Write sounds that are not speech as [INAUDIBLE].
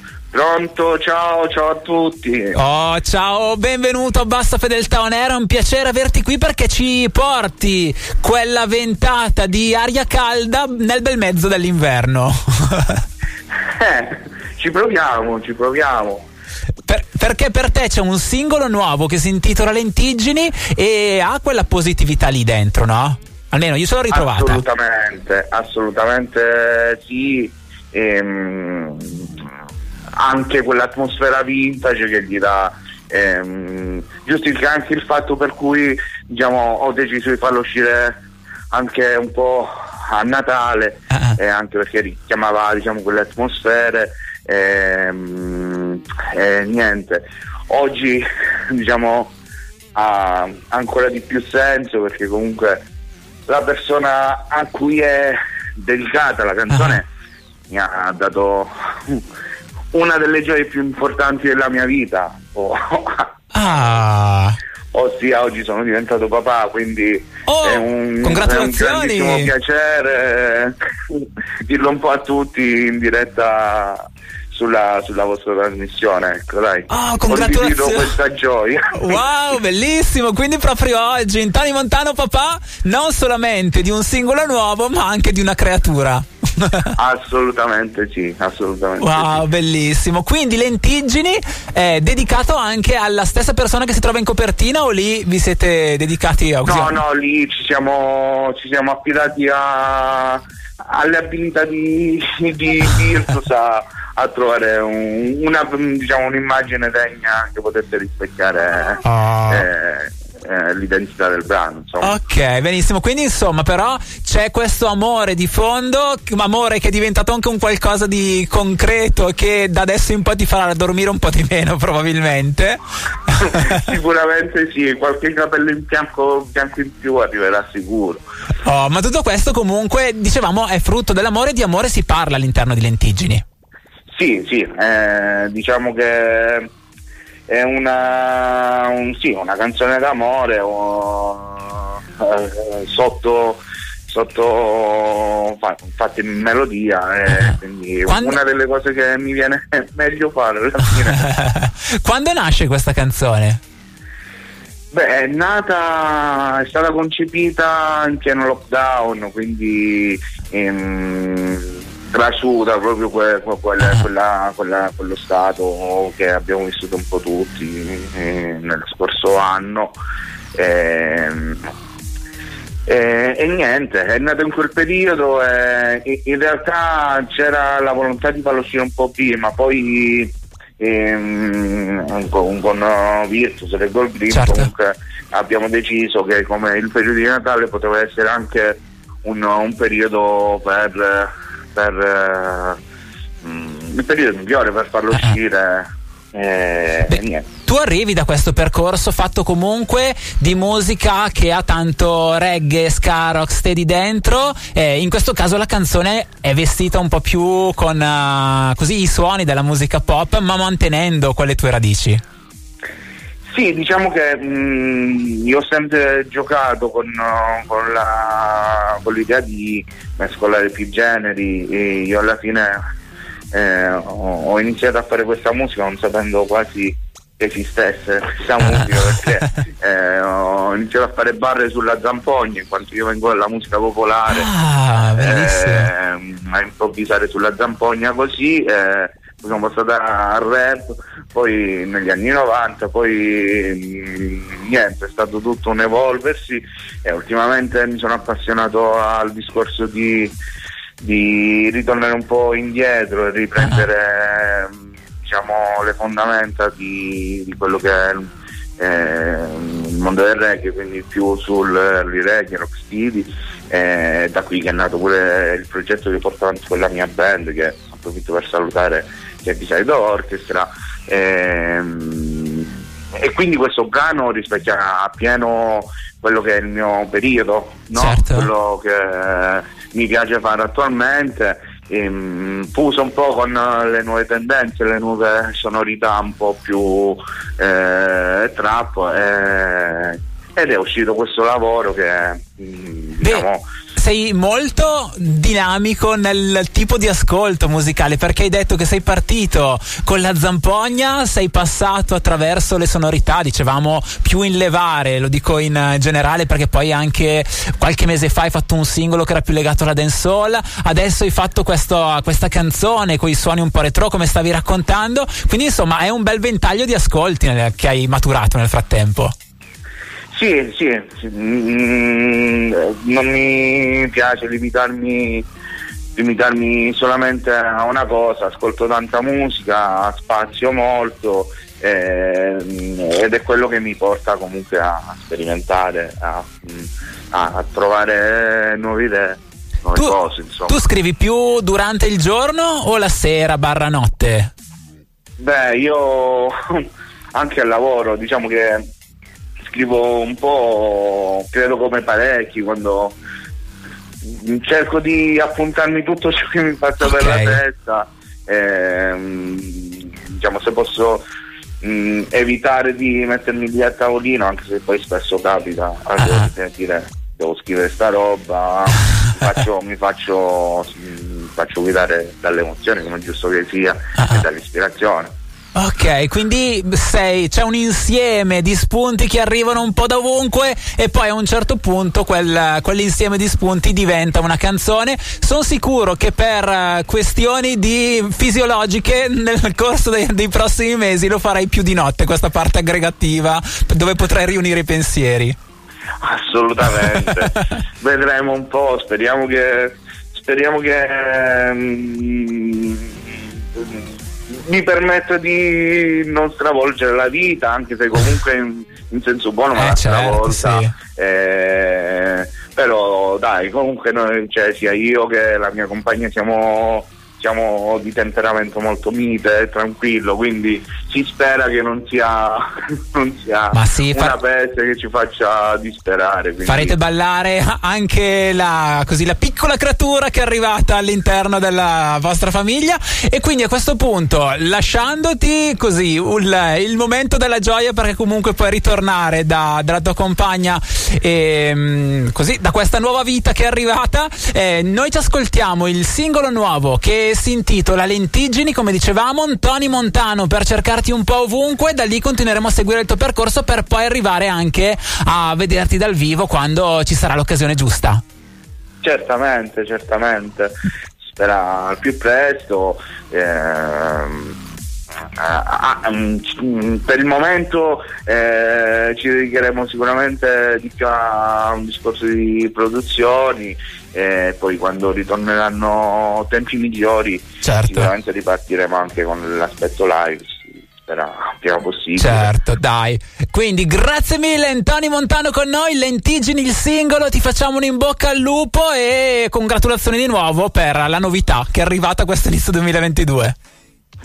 Pronto, ciao, ciao a tutti. Oh, ciao, benvenuto a Bassa Fedeltà On Air, è un piacere averti qui perché ci porti quella ventata di aria calda nel bel mezzo dell'inverno. [LAUGHS] eh, ci proviamo, ci proviamo. Per, perché per te c'è un singolo nuovo che si intitola Lentiggini e ha quella positività lì dentro, no? Almeno io sono ritrovata. Assolutamente, assolutamente sì. Ehm, anche quell'atmosfera vintage che gli dà ehm, giustifica anche il fatto per cui diciamo, ho deciso di farlo uscire anche un po' a Natale uh-huh. eh, anche perché richiamava diciamo, quelle atmosfere ehm, e niente oggi diciamo ha ancora di più senso perché comunque la persona a cui è dedicata la canzone uh-huh. mi ha dato una delle gioie più importanti della mia vita. Oh. Ah. Ossia, oggi sono diventato papà, quindi oh, è un. È un piacere dirlo un po' a tutti in diretta sulla, sulla, vostra trasmissione. Ecco, dai. Oh, congratulazioni. questa gioia. [LAUGHS] Wow, bellissimo. Quindi proprio oggi in Tani Montano papà, non solamente di un singolo nuovo, ma anche di una creatura. [LAUGHS] assolutamente sì, assolutamente. Wow, sì. bellissimo. Quindi Lentiggini è dedicato anche alla stessa persona che si trova in copertina o lì vi siete dedicati a No, no, lì ci siamo, ci siamo affidati a, alle abilità di, di Virtus a, a trovare un, una, diciamo, un'immagine degna che potesse rispecchiare oh. eh, eh, l'identità del brano. Insomma. Ok, benissimo. Quindi, insomma, però c'è questo amore di fondo, amore che è diventato anche un qualcosa di concreto che da adesso in poi ti farà dormire un po' di meno, [LAUGHS] probabilmente. [LAUGHS] Sicuramente sì, qualche capello in bianco, bianco in più arriverà sicuro. Oh, ma tutto questo comunque, dicevamo, è frutto dell'amore e di amore si parla all'interno di Lentiggini. Sì, sì, eh, diciamo che è una, un, sì, una canzone d'amore o, eh, sotto, sotto fatta in melodia eh, [LAUGHS] quindi Quando... una delle cose che mi viene [LAUGHS] meglio fare alla fine. [LAUGHS] Quando nasce questa canzone? Beh, è nata, è stata concepita in pieno lockdown, quindi ehm, trasuda proprio que, que, quella, quella, quella, quello stato che abbiamo vissuto un po' tutti eh, nel scorso anno. Eh, eh, e niente, è nato in quel periodo e in realtà c'era la volontà di farlo uscire un po' prima, poi ehm, con, con Virtus e Gold Green certo. comunque abbiamo deciso che come il periodo di Natale poteva essere anche un, un periodo per per uh, il periodo migliore per farlo uh-huh. uscire. Eh, Beh, tu arrivi da questo percorso fatto comunque di musica che ha tanto reggae, ska, rocksteady dentro eh, in questo caso la canzone è vestita un po' più con uh, così i suoni della musica pop ma mantenendo quelle tue radici sì, diciamo che mh, mm, io ho sempre giocato con, con, la, con, l'idea di mescolare più generi e io alla fine eh, ho, ho, iniziato a fare questa musica non sapendo quasi che esistesse questa [LAUGHS] musica perché eh, ho iniziato a fare barre sulla zampogna in quanto io vengo dalla musica popolare ah, eh, a improvvisare sulla zampogna così eh, sono passato al rap, poi negli anni 90, poi mm, niente, è stato tutto un evolversi e ultimamente mi sono appassionato al discorso di, di ritornare un po' indietro e riprendere mm, diciamo, le fondamenta di, di quello che è eh, il mondo del reggae, quindi più sul reggae, rocksteady, eh, da qui che è nato pure il progetto che porto avanti con la mia band che approfitto per salutare che Beside Orchestra ehm, e quindi questo brano rispecchia appieno quello che è il mio periodo, no? certo. quello che mi piace fare attualmente ehm, fuso un po' con le nuove tendenze, le nuove sonorità un po' più eh, trap e, ed è uscito questo lavoro che mm, diciamo, sei molto dinamico nel tipo di ascolto musicale perché hai detto che sei partito con la zampogna, sei passato attraverso le sonorità, dicevamo più in levare, lo dico in generale perché poi anche qualche mese fa hai fatto un singolo che era più legato alla dancehall, adesso hai fatto questo, questa canzone con i suoni un po' retro come stavi raccontando, quindi insomma è un bel ventaglio di ascolti che hai maturato nel frattempo. Sì, sì, sì. Mm, non mi piace limitarmi, limitarmi, solamente a una cosa, ascolto tanta musica, spazio molto eh, ed è quello che mi porta comunque a sperimentare, a, a, trovare nuove idee. Nuove tu, cose, insomma. tu scrivi più durante il giorno o la sera barra notte? Beh, io [LAUGHS] anche al lavoro, diciamo che scrivo un po', credo come parecchi, quando cerco di appuntarmi tutto ciò che mi passa okay. per la testa. Ehm, diciamo se posso mh, mm, evitare di mettermi lì a tavolino, anche se poi spesso capita uh-huh. di dire devo scrivere sta roba, faccio, mi faccio, [LAUGHS] mi faccio guidare dalle emozioni come giusto che sia uh-huh. e dall'ispirazione. Ok, quindi sei, c'è un insieme di spunti che arrivano un po' da ovunque e poi a un certo punto quel, quell'insieme di spunti diventa una canzone. Sono sicuro che per eh, questioni di fisiologiche nel corso dei, dei prossimi mesi lo farai più di notte, questa parte aggregativa dove potrai riunire i pensieri. Assolutamente. [LAUGHS] Vedremo un po', speriamo che speriamo che um, mi permette di non stravolgere la vita, anche se comunque in, in senso buono ma eh, la certo, stravolta. Sì. Eh, però dai, comunque noi, cioè, sia io che la mia compagna siamo siamo di temperamento molto mite e tranquillo, quindi si spera che non sia, [LAUGHS] non sia sì, una fa... peste che ci faccia disperare. Quindi... Farete ballare anche la, così, la piccola creatura che è arrivata all'interno della vostra famiglia e quindi a questo punto lasciandoti così il, il momento della gioia perché comunque puoi ritornare da, dalla tua compagna e, ehm, così da questa nuova vita che è arrivata, eh, noi ci ascoltiamo il singolo nuovo che si intitola Lentiggini, come dicevamo, Tony Montano per cercarti un po' ovunque, da lì continueremo a seguire il tuo percorso per poi arrivare anche a vederti dal vivo quando ci sarà l'occasione giusta. Certamente, certamente, spera al più presto. Ehm Ah, ah, um, per il momento eh, ci dedicheremo sicuramente di più a un discorso di produzioni e poi quando ritorneranno tempi migliori certo. sicuramente ripartiremo anche con l'aspetto live spera prima possibile. Certo, dai. Quindi grazie mille Antonio Montano con noi, Lentigini il singolo, ti facciamo un in bocca al lupo e congratulazioni di nuovo per la novità che è arrivata questo inizio 2022.